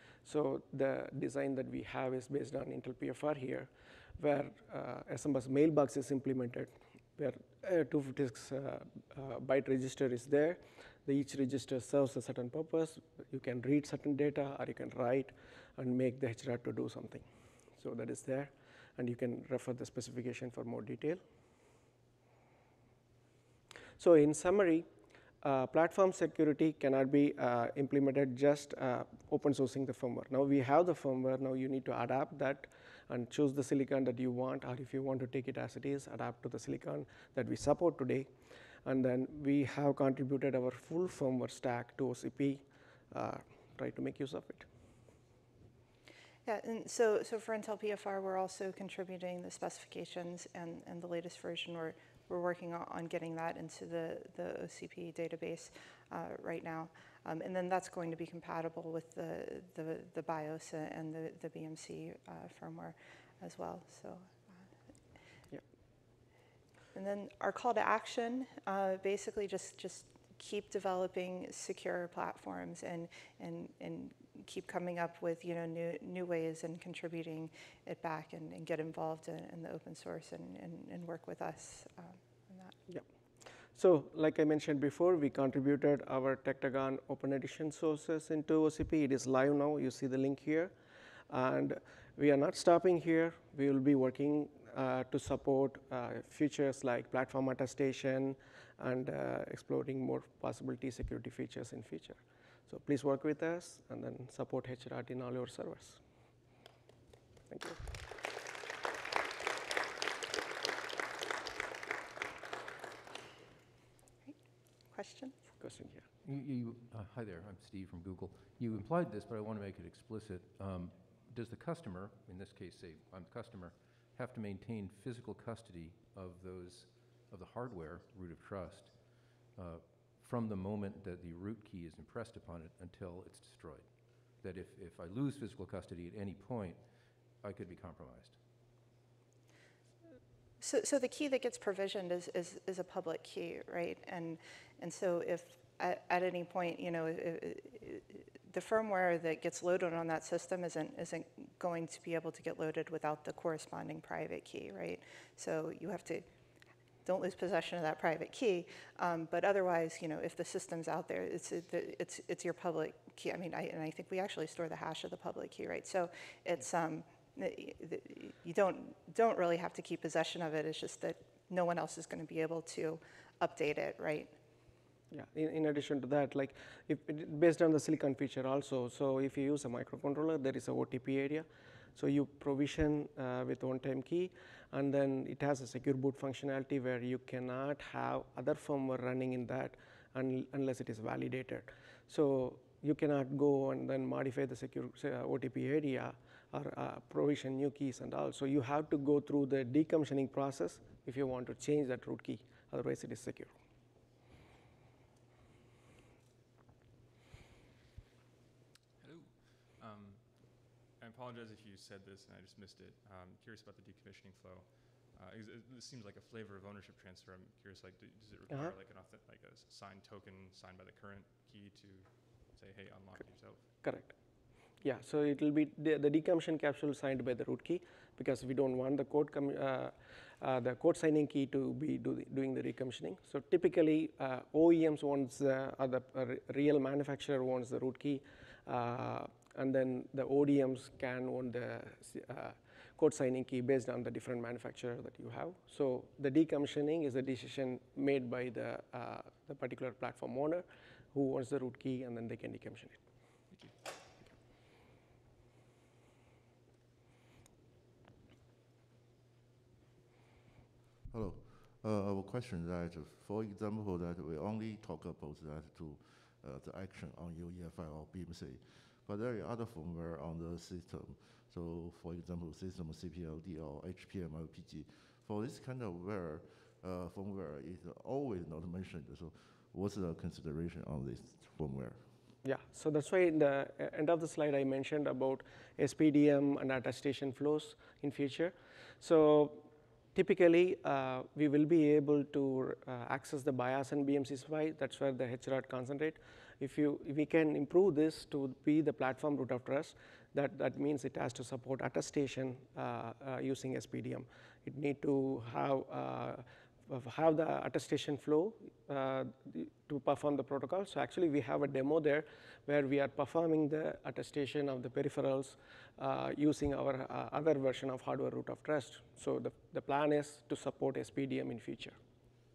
So the design that we have is based on Intel PFR here where uh, SMBus mailbox is implemented where a 256 uh, uh, byte register is there. The each register serves a certain purpose. You can read certain data or you can write and make the HROT to do something. So that is there and you can refer the specification for more detail. So in summary, uh, platform security cannot be uh, implemented just uh, open sourcing the firmware. Now we have the firmware, now you need to adapt that and choose the silicon that you want, or if you want to take it as it is, adapt to the silicon that we support today. And then we have contributed our full firmware stack to OCP, uh, try to make use of it. Yeah, and so, so for Intel PFR, we're also contributing the specifications and, and the latest version. We're, we're working on, getting that into the, the OCP database uh, right now. Um, and then that's going to be compatible with the, the, the BIOS and the, the BMC uh, firmware as well. So, uh, Yep. and then our call to action, uh, basically just just keep developing secure platforms and and and keep coming up with you know new new ways and contributing it back and, and get involved in, in the open source and, and, and work with us um, in that. So like I mentioned before, we contributed our Tectagon Open Edition sources into OCP. It is live now. You see the link here. And we are not stopping here. We will be working uh, to support uh, features like platform attestation and uh, exploring more possibility security features in future. So please work with us and then support HROT in all your servers. Thank you. Questions? Question here. You, you, uh, hi there, I'm Steve from Google. You implied this, but I want to make it explicit. Um, Does the customer, in this case, say, I'm the customer, have to maintain physical custody of those, of the hardware, root of trust, uh, from the moment that the root key is impressed upon it until it's destroyed? That if, if I lose physical custody at any point, I could be compromised? So, so the key that gets provisioned is, is, is a public key, right? And, and so if at, at any point, you know, i- i- i- the firmware that gets loaded on that system isn't, isn't going to be able to get loaded without the corresponding private key, right? So you have to, don't lose possession of that private key. Um, but otherwise, you know, if the system's out there, it's, it's, it's your public key. I mean, I, and I think we actually store the hash of the public key, right? So it's, um, you don't, don't really have to keep possession of it. It's just that no one else is going to be able to update it, right? Yeah, in, in addition to that, like if based on the silicon feature also, so if you use a microcontroller, there is a OTP area. So you provision uh, with one-time key, and then it has a secure boot functionality where you cannot have other firmware running in that un- unless it is validated. So you cannot go and then modify the secure uh, OTP area or uh, provision new keys and all. So you have to go through the decommissioning process if you want to change that root key. Otherwise, it is secure. Hello. Um, I apologize if you said this and I just missed it. Um, curious about the decommissioning flow. Uh, is this seems like a flavor of ownership transfer. I'm curious, like, do, does it require Uh-huh. like an auth- like a s- signed token signed by the current key to say, hey, unlock it yourself? Correct. Yeah, so it will be the, the decommission capsule signed by the root key because we don't want the code commu- uh, uh, the code signing key to be do the, doing the decommissioning. So typically, uh, OEMs wants the, or the uh, re- real manufacturer wants the root key, uh, and then the ODMs can own the uh, code signing key based on the different manufacturer that you have. So the decommissioning is a decision made by the uh, the particular platform owner who wants the root key, and then they can decommission it. Thank you. Hello. Uh, Our question that, for example, that we only talk about that to uh, the action on UEFI or BMC, but there are other firmware on the system. So, for example, system CPLD or HPM LPG. For this kind of where uh, firmware is always not mentioned. So, what's the consideration on this firmware? Yeah, so that's why in the uh, end of the slide I mentioned about SPDM and attestation flows in future. So typically uh, we will be able to uh, access the BIOS and BMC SPI. That's where the HROT concentrate. If you if we can improve this to be the platform root of trust, that that means it has to support attestation uh, uh, using SPDM. It need to have uh, have the attestation flow uh, to perform the protocol. So actually, we have a demo there where we are performing the attestation of the peripherals uh, using our uh, other version of hardware root of trust. So the, the plan is to support SPDM in future.